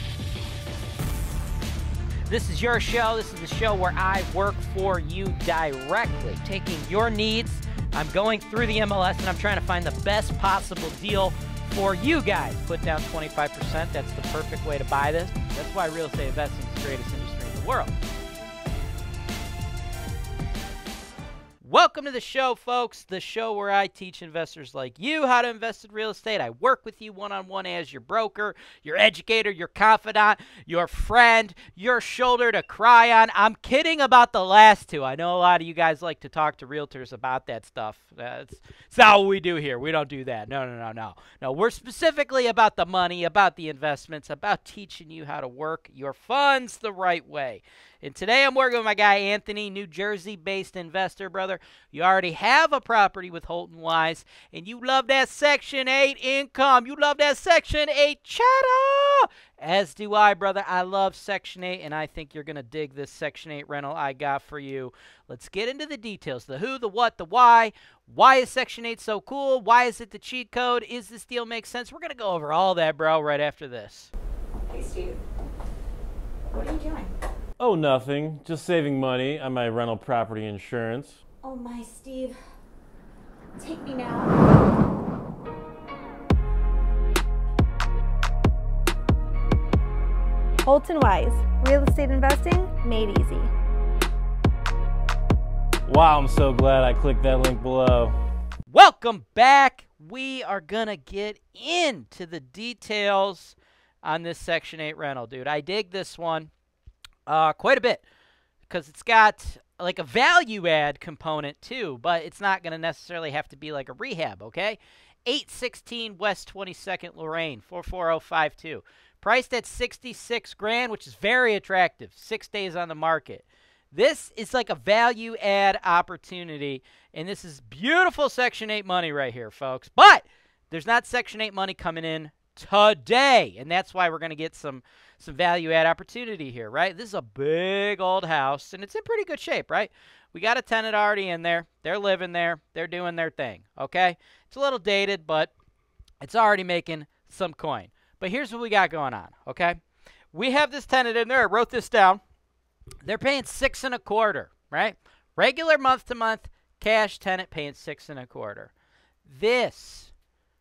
This is your show. This is the show where I work for you directly, taking your needs. I'm going through the MLS and I'm trying to find the best possible deal for you guys. Put down 25%. That's the perfect way to buy this. That's why real estate investing is the greatest industry in the world. Welcome to the show, folks. The show where I teach investors like you how to invest in real estate. I work with you one on one as your broker, your educator, your confidant, your friend, your shoulder to cry on. I'm kidding about the last two. I know a lot of you guys like to talk to realtors about that stuff. That's, that's not what we do here. We don't do that. No, no, no, no. No, we're specifically about the money, about the investments, about teaching you how to work your funds the right way. And today I'm working with my guy Anthony, New Jersey based investor, brother. You already have a property with Holton Wise, and you love that Section 8 income. You love that Section 8 chatter. As do I, brother. I love Section 8, and I think you're going to dig this Section 8 rental I got for you. Let's get into the details the who, the what, the why. Why is Section 8 so cool? Why is it the cheat code? Is this deal make sense? We're going to go over all that, bro, right after this. Hey, Steve. What are you doing? Oh, nothing. Just saving money on my rental property insurance. Oh, my Steve. Take me now. Holton Wise, real estate investing made easy. Wow, I'm so glad I clicked that link below. Welcome back. We are going to get into the details on this Section 8 rental, dude. I dig this one uh, quite a bit because it's got like a value add component too, but it's not going to necessarily have to be like a rehab, okay? 816 West 22nd Lorain, 44052. Priced at 66 grand, which is very attractive. 6 days on the market. This is like a value add opportunity and this is beautiful section 8 money right here, folks. But there's not section 8 money coming in today, and that's why we're going to get some some value add opportunity here, right? This is a big old house, and it's in pretty good shape, right? We got a tenant already in there. They're living there. They're doing their thing, okay? It's a little dated, but it's already making some coin. But here's what we got going on, okay? We have this tenant in there. I wrote this down. They're paying six and a quarter, right? Regular month to month cash tenant paying six and a quarter. This